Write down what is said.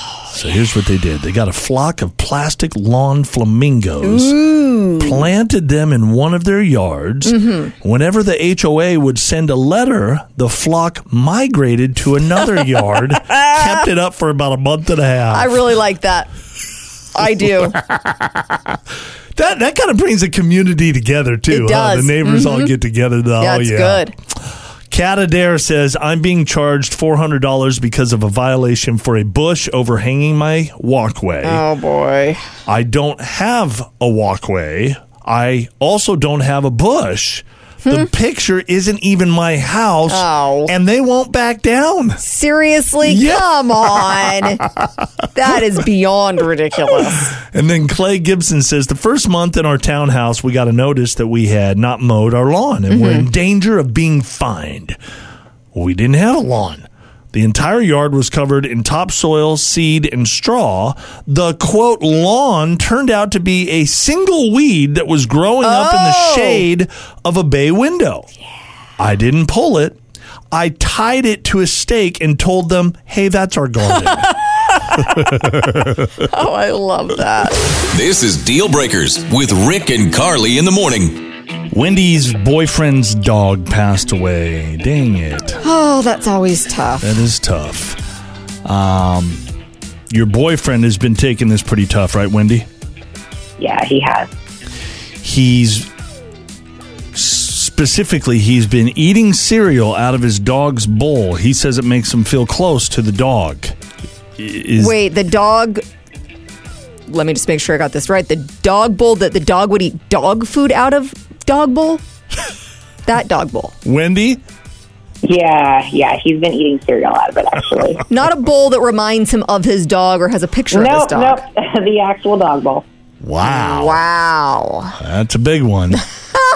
So here's what they did they got a flock of plastic lawn flamingos, planted them in one of their yards. Mm-hmm. Whenever the HOA would send a letter, the flock migrated to another yard, kept it up for about a month and a half. I really like that. I do. That that kind of brings a community together too. It huh? does. Mm-hmm. The neighbors all get together. To, Yeah, oh, it's yeah. good. Cat Adair says I'm being charged four hundred dollars because of a violation for a bush overhanging my walkway. Oh boy. I don't have a walkway. I also don't have a bush. The picture isn't even my house, Oh. and they won't back down. Seriously? Yeah. Come on. that is beyond ridiculous. And then Clay Gibson says the first month in our townhouse, we got a notice that we had not mowed our lawn and we're in danger of being fined. Well, we didn't have a lawn. The entire yard was covered in topsoil, seed, and straw. The quote lawn turned out to be a single weed that was growing up in the Oh. shade of a bay window. I didn't pull it. I tied it to a stake and told them, hey, that's our garden. Oh, I love that. This is Deal Breakers with Rick and Carly in the morning. Wendy's boyfriend's dog passed away. Dang it. Oh, that's always tough. That is tough. Um, your boyfriend has been taking this pretty tough, right, Wendy? Yeah, he has. He's specifically he's been eating cereal out of his dog's bowl. He says it makes him feel close to the dog. I- Is, Wait, the dog. Let me just make sure I got this right. The dog bowl that the dog would eat dog food out of dog bowl? That dog bowl. Wendy? Yeah, Uh, yeah, he's been eating cereal out of it actually. Not a bowl that reminds him of his dog or has a picture of his nope, dog. nope, the actual dog bowl. Wow. Wow. That's a big one.